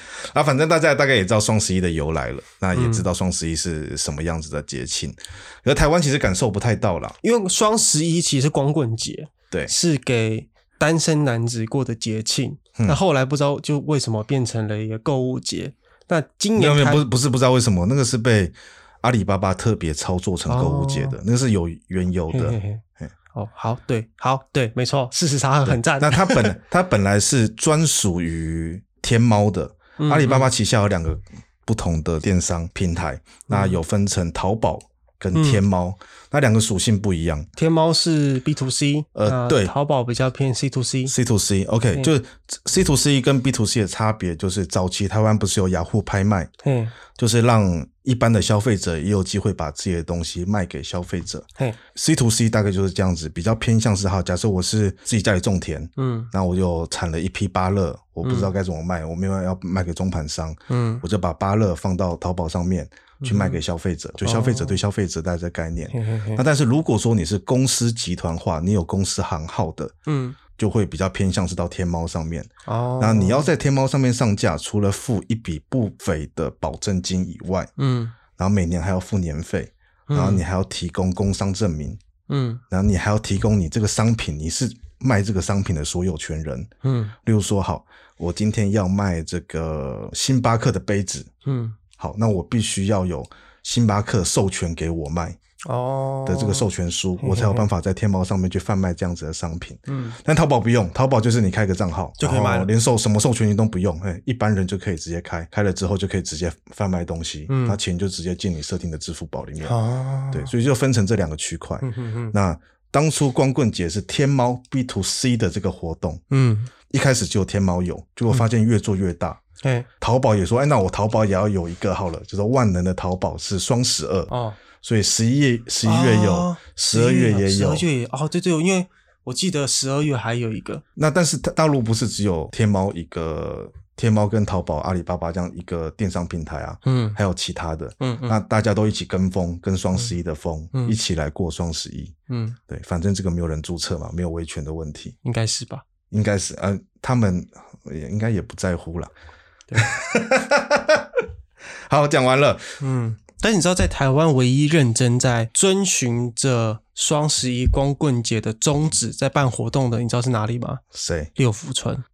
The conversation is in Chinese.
啊，反正大家大概也知道双十一的由来了，那也嗯知道双十一是什么样子的节庆，而台湾其实感受不太到啦。因为双十一其实是光棍节，对，是给单身男子过的节庆。嗯那后来不知道就为什么变成了一个购物节。那今没年有没有，开不是不是不知道为什么，那个是被阿里巴巴特别操作成购物节的，那个是有缘由哦嘿的。嘿嘿嘿哦，好，对，好，对，没错，事实查核很赞。那它本它本来是专属于天猫的，嗯阿里巴巴旗下有两个不同的电商平台，那有分成淘宝跟天猫，那两个属性不一样。天猫是 B to C，呃那对啊淘宝比较偏 C to C。 C to C，OK，、就 C to C 跟 B to C 的差别就是，早期台湾不是有雅虎拍卖，嘿，就是让一般的消费者也有机会把自己的东西卖给消费者。嘿， C to C 大概就是这样子，比较偏向是哈，假设我是自己家里种田，嗯那我就产了一批芭乐，我不知道该怎么卖，我没有要卖给中盘商，嗯，我就把芭乐放到淘宝上面去卖给消费者，就消费哦者对消费者大概这概念。嘿嘿嘿那但是如果说你是公司集团化，你有公司行号的，嗯，就会比较偏向是到天猫上面。哦，那你要在天猫上面上架，除了付一笔不菲的保证金以外，嗯然后每年还要付年费，嗯然后你还要提供工商证明，嗯然后你还要提供你这个商品，你是卖这个商品的所有权人。嗯例如说，好，我今天要卖这个星巴克的杯子，嗯，好，那我必须要有星巴克授权给我卖哦的这个授，权书，我才有办法在天猫上面去贩卖这样子的商品。嗯但淘宝不用，淘宝就是你开个账号就可以买了然后连授什么授权你都不用，哎，一般人就可以直接开，开了之后就可以直接贩卖东西，嗯那钱就直接进你设定的支付宝里面。哦，对，所以就分成这两个区块。嗯嗯嗯那当初光棍节是天猫 B to C 的这个活动，嗯，一开始只有天猫有，结果发现越做越大。嘿，淘宝也说，哎，那我淘宝也要有一个好了，就是万能的淘宝是双十二，哦，所以十一月、十一月有哦，十二、月也十有二。月也哦，对对，因为我记得十二月还有一个，那但是大大陆不是只有天猫一个，天猫跟淘宝、阿里巴巴这样一个电商平台啊，嗯还有其他的。嗯嗯那大家都一起跟风，跟双十一的风，嗯一起来过双十一。嗯，对，反正这个没有人注册嘛，没有维权的问题，应该是吧？应该是呃，他们也应该也不在乎啦。 好，讲完了。嗯，但你知道，在台湾唯一认真在遵循着双十一光棍节的宗旨在办活动的，你知道是哪里吗？谁？六福村。